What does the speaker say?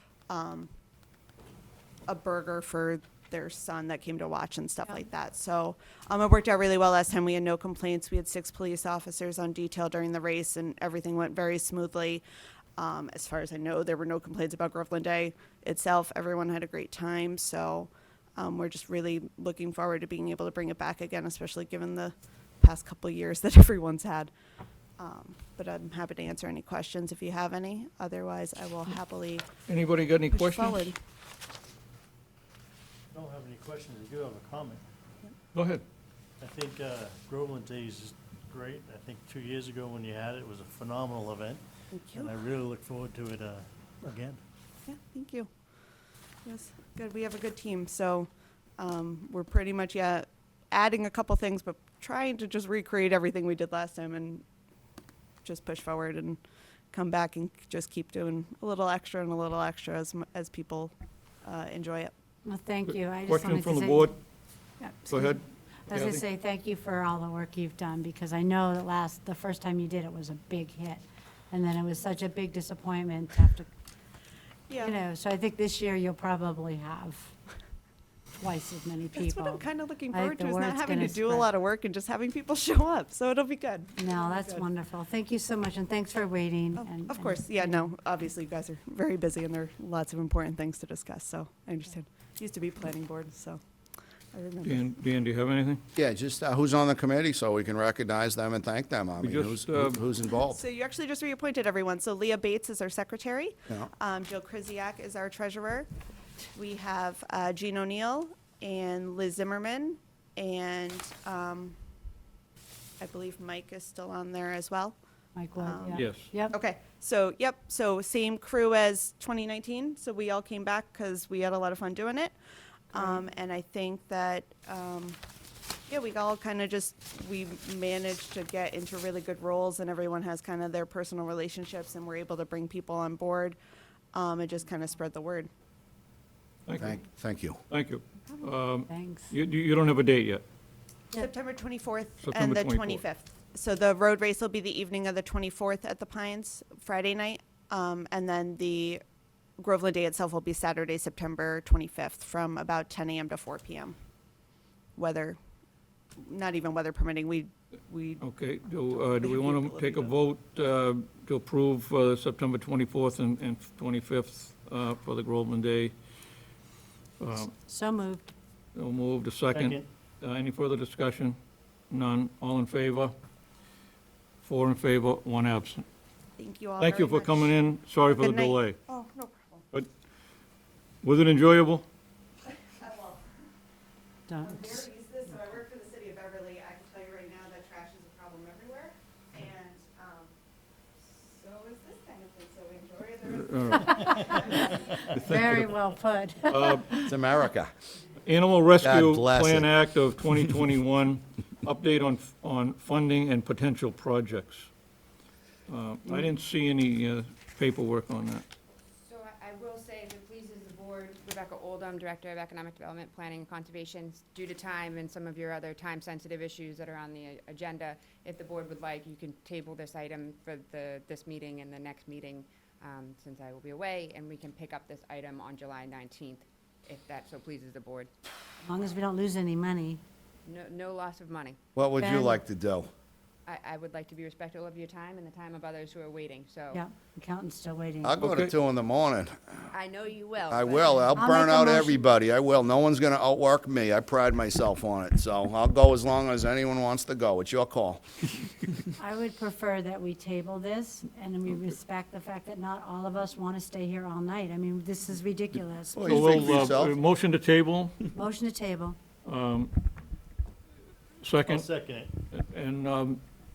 a burger for their son that came to watch and stuff like that. So um, it worked out really well last time. We had no complaints. We had six police officers on detail during the race, and everything went very smoothly. Um, as far as I know, there were no complaints about Groveland Day itself. Everyone had a great time. So um, we're just really looking forward to being able to bring it back again, especially given the past couple years that everyone's had. Um, but I'm happy to answer any questions if you have any. Otherwise, I will happily Anybody got any push questions? forward. I don't have any questions, I do have a comment. Go ahead. I think uh, Groveland Days is great. I think two years ago when you had it, it was a phenomenal event. Thank you. And I really look forward to it uh, again. Yeah, thank you. Yes, good, we have a good team, so um, we're pretty much, yeah, adding a couple things, but trying to just recreate everything we did last time and just push forward and come back and just keep doing a little extra and a little extra as, m- as people uh, enjoy it. Well, thank you. I just Question wanted to from the say- board? Yeah, Go ahead. As I Kathy. say, thank you for all the work you've done, because I know that last, the first time you did it was a big hit. And then it was such a big disappointment to have to, you know, so I think this year you'll probably have twice as many people. That's what I'm kind of looking I forward think to, the is not word's having to gonna do a spread. lot of work and just having people show up, so it'll be good. No, that's wonderful. Thank you so much, and thanks for waiting. Oh, and- Of and- course, yeah, no, obviously you guys are very busy and there are lots of important things to discuss, so I understand. Used to be planning board, so I remember. Dan, Dan, do you have anything? Yeah, just uh, who's on the committee so we can recognize them and thank them. I We mean, just, who's, who- um, who's involved? So you actually just reappointed everyone. So Leah Bates is our secretary. Yeah. Um, Jill Krzyjak is our treasurer. We have uh, Gene O'Neill and Liz Zimmerman, and um, I believe Mike is still on there as well. Mike Wood, Um, yeah. Yes. Yep. Okay, so, yep, so same crew as 2019, so we all came back because we had a lot of fun doing it. Um, and I think that, um, yeah, we all kind of just, we managed to get into really good roles and everyone has kind of their personal relationships and we're able to bring people on board, um, and just kind of spread the word. Thank you. Thank, thank you. Thank you. Um, Thanks. You, you you don't have a date yet? Yeah. September 24th and September the 24th. 25th. So the road race will be the evening of the 24th at the Pines, Friday night. Um, and then the Groveland Day itself will be Saturday, September 25th from about 10 a.m. to 4 p.m. Weather, not even weather permitting, we, we, Okay, do, uh, do we have want people to if take a you vote uh, to approve uh, September 24th and and 25th uh, for the Groveland Day? So moved. We'll move to second. Second. Uh, Any further discussion? None. All in favor? Four in favor, one absent. thank you all Thank you very for much. coming in. Sorry for the Good night. delay. Oh, no problem. Was it enjoyable? I'm very Don't. used to this, so I work for the city of Beverly. I can tell you right now that trash is a problem everywhere. And, um, so is this kind of thing, so enjoy the rest of All right. Very well put. It's America. Animal Rescue God bless Plan it. Act of 2021, update on, on funding and potential projects. Uh, I didn't see any uh, paperwork on that. So I I will say, if it pleases the board, Rebecca Oldham, Director of Economic Development, Planning and Conservation, due to time and some of your other time-sensitive issues that are on the uh, agenda, if the board would like, you can table this item for the, this meeting and the next meeting, um, since I will be away, and we can pick up this item on July 19th, if that so pleases the board. As long as we don't lose any money. No, no loss of money. What would you Ben. like to do? I, I would like to be respectful of your time and the time of others who are waiting, Oh. so. Yep, accountant's still waiting. I'll go to Okay. two in the morning. I know you will. I but- will. I'll I'll burn make a out motion. everybody. I will. No one's gonna outwork me. I pride myself on it. So I'll go as long as anyone wants to go. It's your call. I would prefer that we table this, and we respect the fact that not all of us want to stay here all night. I mean, this is ridiculous. Well, So Oh, you speak for we'll, uh, yourself. motion to table, Motion to table. I'll second, second it. and um,